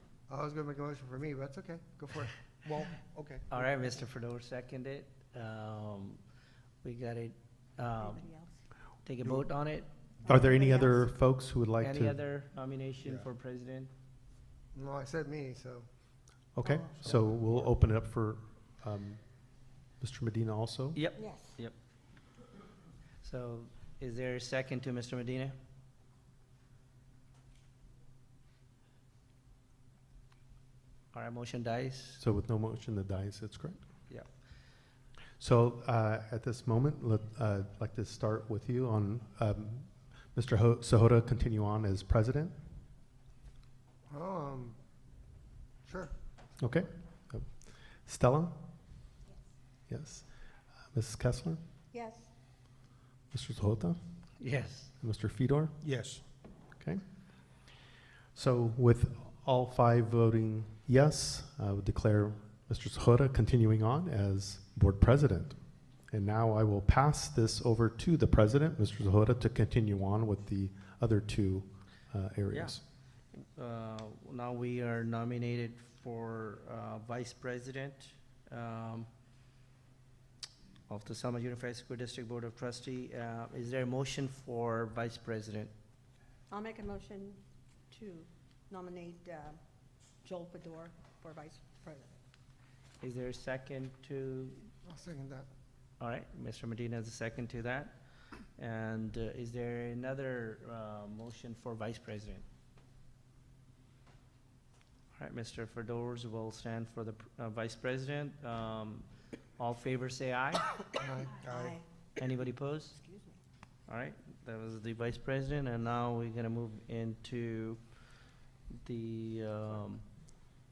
Oh, I was gonna make a motion for me, but that's okay, go for it. Well, okay. All right, Mr. Fedor seconded. Um, we got it, um, Anybody else? take a vote on it. Are there any Anybody other else? folks who would like Any to? other nomination Yeah. for president? No, I said me, so, Okay, Oh. so we'll open it up for um, Mr. Medina also. Yep, Yes. so is there a second to Mr. Medina? All right, motion dies. So with no motion, the dice, that's correct? Yeah. So uh, at this moment, let- uh, I'd like to start with you on, um, Mr. Ho- Sahota continue on as president. um, sure. Okay. Uh, Stella? Yes. Uh, Mrs. Kessler? Yes. Mr. Sahota? Yes. Mr. Fedor? Yes. Okay. So with all five voting yes, I would declare Mr. Sahota continuing on as board president. And now I will pass this over to the president, Mr. Sahota, to continue on with the other two uh, areas. Uh, Now we are nominated for uh, Vice President um, of the Selma Unified School District Board of Trustee. Uh, Is there a motion for Vice President? I'll make a motion to nominate uh, Joel Fedor for vice president. Is there a second to, I'll second that. all right, Mr. Medina is a second to that. And uh, is there another uh, motion for Vice President? All right, Mr. Fedors will stand for the pr- uh, Vice President. Um, All favor say aye. Aye. Aye. Anybody opposed? Excuse me. All right, that was the vice president, and now we're gonna move into the, um,